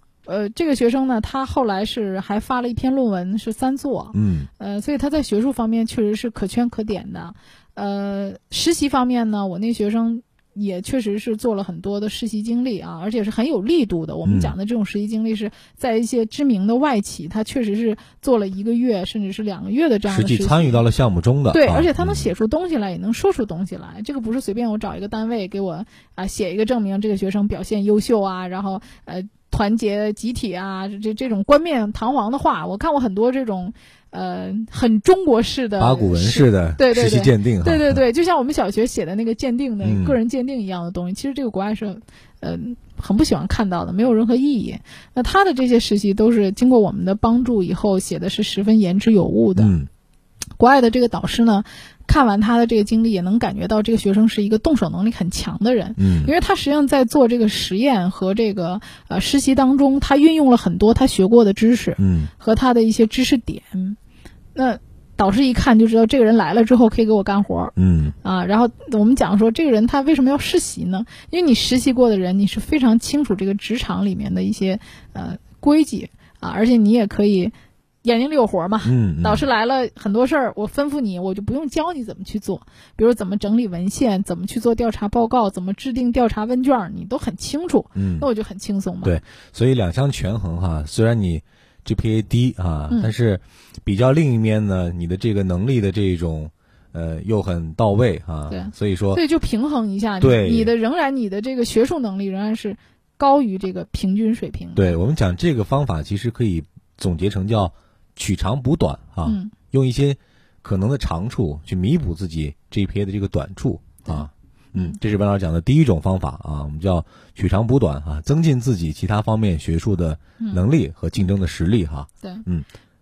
呃，这个学生呢，他后来是还发了一篇论文，是三作，嗯呃，所以他在学术方面确实是可圈可点的。呃，实习方面呢，我那学生也确实是做了很多的实习经历啊，而且是很有力度的。我嗯们讲的这种实习经历是在一些知名的外企，他确实是做了一个月甚至是两个月的这样的实际习参与到了项目中的，对，啊而且他能嗯写出东西来，也能说出东西来。这个不是随便我找一个单位给我啊、写一个证明，这个学生表现优秀啊，然后呃。团结集体啊，这这这种冠冕堂皇的话，我看过很多这种，呃，很中国式的八股文式的对对实习对鉴定哈，对对对，就像我们小学写的那个鉴定的、嗯个人鉴定一样的东西，其实这个国外是，呃，很不喜欢看到的，没有任何意义。那他的这些实习都是经过我们的帮助以后写的是十分言之有物的。嗯国外的这个导师呢，看完他的这个经历，也能感觉到这个学生是一个动手能力很强的人。嗯因为他实际上在做这个实验和这个呃实习当中，他运用了很多他学过的知识嗯和他的一些知识点。那导师一看就知道这个人来了之后可以给我干活儿，嗯啊，然后我们讲说这个人他为什么要实习呢？因为你实习过的人，你是非常清楚这个职场里面的一些呃规矩啊，而且你也可以眼睛里有活儿嘛。嗯，嗯 导师来了，很多事儿我吩咐你，我就不用教你怎么去做，比如怎么整理文献，怎么去做调查报告，怎么制定调查问卷儿，你都很清楚，嗯那我就很轻松嘛。对所以两相权衡哈，虽然你 GPA 低啊，嗯但是比较另一面呢，你的这个能力的这种呃又很到位啊，对所以说所以就平衡一下，对你你的仍然你的这个学术能力仍然是高于这个平均水平。，对我们讲这个方法其实可以总结成叫取长补短啊，嗯。用一些可能的长处去弥补自己 GPA 的这个短处啊。嗯，这是文老师讲的第一种方法啊，我们叫取长补短啊，增进自己其他方面学术的嗯能力和竞争的实力哈、